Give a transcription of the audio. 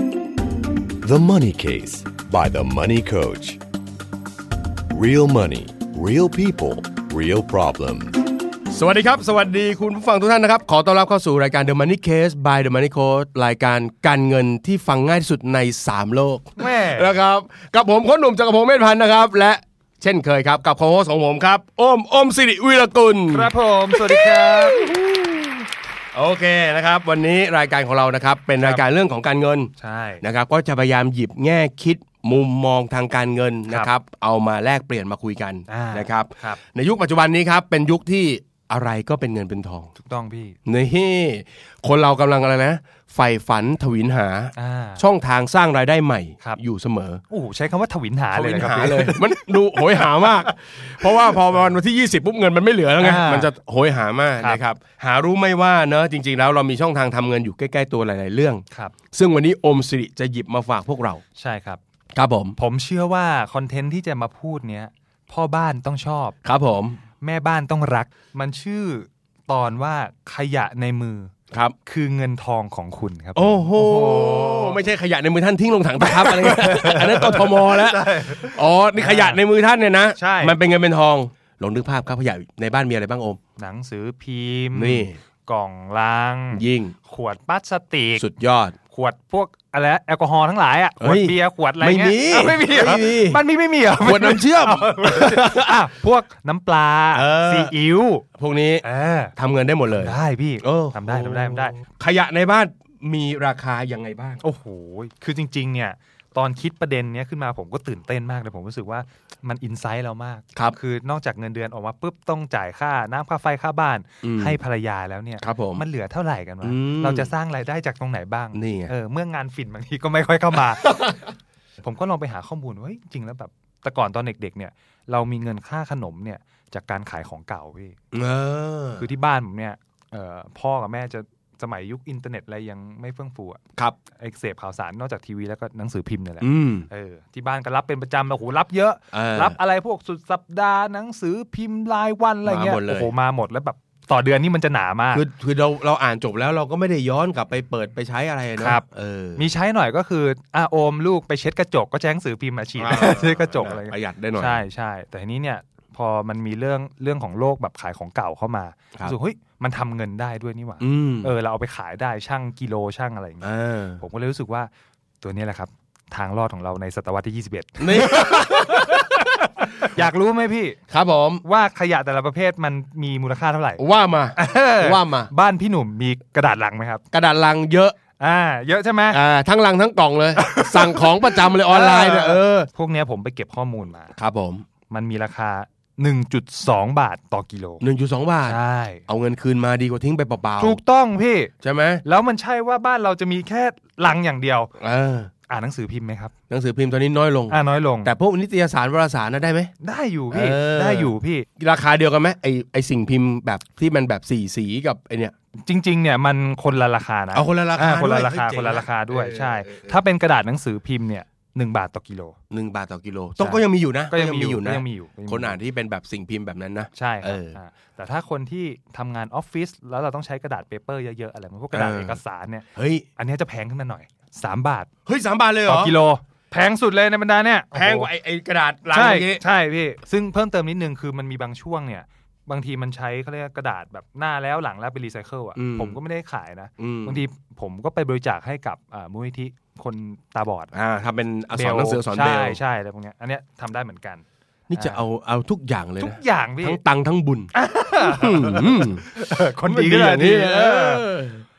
The Money Case by The Money Coach. Real money, real people, real problem. สวัสดีครับ สวัสดีคุณผู้ฟังทุกท่านนะครับ ขอต้อนรับเข้าสู่รายการ The Money Case by The Money Coach รายการการเงินที่ฟังง่ายที่สุดใน 3 โลก แม่ นะครับ กับผมโค้ชหนุ่มจักรพงศ์เมธพันธ์นะครับ และเช่นเคยครับ กับโค้ชของผมครับ โอมโอมสิริวิรกุล ครับผม สวัสดีครับ โอเคนะครับ วันนี้รายการของเรานะครับ เป็นรายการเรื่องของการเงิน ใช่ นะครับก็จะพยายามหยิบแง่คิดมุมมองทางการเงิน ครับ นะครับ เอามาแลกเปลี่ยนมาคุยกัน อ่าน นะครับ ครับ ในยุคปัจจุบันนี้ครับเป็นยุคที่อะไรก็เป็นเงินเป็นทอง ถูกต้องพี่ นี่คนเรากำลังอะไรนะใฝ่ฝันทวินหา อ่า ช่องทางสร้างรายได้ใหม่ ครับ อยู่เสมอ โอ้โหใช้คำว่าถวิลหา ท เลย วิน นะครับ หา พี่ เลย มันดูโหยหามาก เพราะว่าพอวันที่ 20ปุ๊บเงินมันไม่เหลือแล้วไง อ่ามั มันจะโหยหามาก ครับ นะครับหารู้ไหม่ว่าเนอะจริง ๆ แล้วเรามีช่องทางทำเงินอยู่ใกล้ๆตัวหลาย ๆ เรื่อง ครับ ซึ่งวันนี้อมสิริจะหยิบมาฝากพวกเรา ใช่ครับ ครับผม ผมเชื่อว่าคอนเทนต์ที่จะมาพูดเนี้ย พ่อบ้านต้องชอบ ครับผม แม่บ้านต้องรัก มันชื่อตอนว่าขยะในมือ ครับ คือเงินทองของคุณครับ โอ้โห ไม่ใช่ขยะในมือท่านทิ้งลงถังตะครับอะไรเงี้ยอันนั้นกทมแล้วอ๋อนี่ขยะในมือท่านเนี่ยนะ ใช่ มันเป็นเงินเป็นทองลองนึกภาพครับขยะในบ้านมีอะไรบ้างโอม หนังสือพิมพ์ นี่ กล่องลัง ยิ่ง ขวดพลาสติก สุดยอด ขวดพวกอะไรแอลกอฮอล์ทั้งหลายอ่ะข เฮ้ วด ย เบียร์ขวดอะไรเงี้ย ไม่มี อ้าวไม่มีเหรอ ไม่มี บ้านมีไม่มีเหรอ ขวดน้ำเชื่อม อ่ะพวกน้ำปลา เออ ซีอิ๊ว พวกนี้ เออ ทำเงินได้หมดเลย ได้พี่ โอ้ ทำได้ทำได้ทำได้ ขยะในบ้านมีราคายังไงบ้าง โอ้โห คือจริง ๆ เนี่ย ตอนคิดประเด็นเนี้ยขึ้นมาผมก็ตื่นเต้นมากเลย ผมรู้สึกว่ามันอินไซต์เรามาก ครับ คือนอกจากเงินเดือนออกมาปุ๊บต้องจ่ายค่าน้ำค่าไฟค่าบ้าน ให้ภรรยาแล้วเนี่ย ครับผม มันเหลือเท่าไหร่กัน อื วะ ม เราจะสร้างรายได้จากตรงไหนบ้าง นี่ไง เออเมื่องานฝิ่นบางทีก็ไม่ค่อย เข้ามา ผมก็ลองไปหาข้อมูลว่าเฮ้ยจริงแล้วแบบแต่ก่อนตอนเด็ก ๆ เนี่ย เรามีเงินค่าขนมเนี่ยจากการขายของเก่าพี่ เออ คือที่บ้านผมเนี่ยเอ่อพ่อกับแม่จะสมัยยุคอินเทอร์เน็ตอะไรยังไม่เฟื่องฟูอะ ครับ เอกเสพข่าวสารนอกจากทีวีแล้วก็หนังสือพิมพ์เนี่ยแหละ อืม เออที่บ้านก็รับเป็นประจำแล้วโหรับเยอะ เออ รับอะไรพวกสุดสัปดาห์หนังสือพิมพ์รายวันอะไรเงี้ย มาหมดเลย โอ้โหมาหมดแล้วแบบต่อเดือนนี่มันจะหนามาก คือคือเราเราอ่านจบแล้วเราก็ไม่ได้ย้อนกลับไปเปิดไปใช้อะไรเนอะ ครับ เออ มีใช้หน่อยก็คืออ่ะโอมลูกไปเช็ดกระจกก็ใช้หนังสือพิมพ์มาฉีด อ่า เช็ดกระจกอะไร ป เงี้ย ระหยัดได้หน่อย ใช่ใช่แต่ทีนี้เนี่ยพอมันมีเรื่องเรื่องของโลกแบบขายของเก่าเข้ามา ครับ รู้สึกเฮ้ยมันทำเงินได้ด้วยนี่หว่า อืม เออเราเอาไปขายได้ช่างกิโลช่างอะไรอย่าง เอ เงี้ย อ ผมก็เลยรู้สึกว่าตัวเนี้แหละครับ ทางรอดของเราในศตวรรษที่ 21 นี่ อยากรู้ไหมพี่ ครับผม ว่าขยะแต่ละประเภทมันมีมูลค่า เท่าไหร่ ว่ามา เออ ว่ามา บ้านพี่หนุ่มมีกระดาษลังไหมครับ กระดาษลังเยอะ อ่าเยอะใช่ไหม อ่าทั้งลังทั้งกล่อง เลย สั่งของประจำเลยออนไลน์เนี่ยเออ พวกเนี้ยผมไปเก็บข้อมูลมา ครับผม มันมีราคา 1.2 บาทต่อกิโล 1.2 บาท ใช่ เอาเงินคืนมาดีกว่าทิ้งไปเปล่า ถูกต้องพี่ ๆ ใช่ไหม แล้วมันใช่ว่าบ้านเราจะมีแค่ลังอย่างเดียว เออ อ่านหนังสือพิมพ์ไหมครับ หนังสือพิมพ์ตอนนี้น้อยลง อ่าน้อยลง แต่พวกนิตยสารวารสารนะได้ไหม ได้อยู่พี่ เออ ได้อยู่พี่ ราคาเดียวกันไหมไอไอสิ่งพิมพ์แบบที่มันแบบสีสีกับไอเนี่ย จริงๆ เนี่ยมันคนละราคานะ เอาคนละราคา อ่คนด้วละย ราคา เฮ้ยเจ๋ง คนละราคาด้วย เออ ใช่ เออเออ ถ้าเป็นกระดาษหนังสือพิมพ์เนี่ยหนึ่งบาทต่อกิโล หนึ่งบาทต่อกิโลต้อง ใช่ ก็ยังมีอยู่นะ ก็ยังมีอยู่ นะ ก็ยังมีอยู่ก็ยังมีอยู่ คนอ่านที่เป็นแบบสิ่งพิมพ์แบบนั้นนะ ใช่ค เออรัอ่บาแต่ถ้าคนที่ทำงานออฟฟิศแล้วเราต้องใช้กระดาษเปเปอร์เยอะๆอะไรพวกกระดาษ เออ เอกสารเนี่ย เฮ้ย อันเนี้ยจะแพงขึ้นมาหน่อย 3 บาท เฮ้ยสามบาทเลยเหร ต่อ อ กิโล แพงสุดเลยในบรรดาเนี่ย แพงกว่าไอไอกระดาษลัง ใช่ เมื่อกี้ ใช่พี่ซึ่งเพิ่มเติมนิดนึงคือมันมีบางช่วงเนี่ยบางทีมันใช้เขาเรียกกระดาษแบบหน้าแล้วหลังแล้วไปรีไซเคิลอ่ะผมก็ไม่ได้ขายนะ อืม บางทีผมก็ไปบริจาคให้กับอ่ามูลนิธิคนตาบอด อ่าทำเป็นอักษร เบล หนังสือสอนเบล ใช่ใช่อะไรพวกเนี้ยอันเนี้ยทำได้เหมือนกัน นี่จะเอาเอาทุกอย่างเลย ทุก นะ อย่างพี่ ทั้งตังค์ทั้งบุญอืม คน มั ดี ดี ก็ อย่าง ดี นี้ เอ เอ อ อ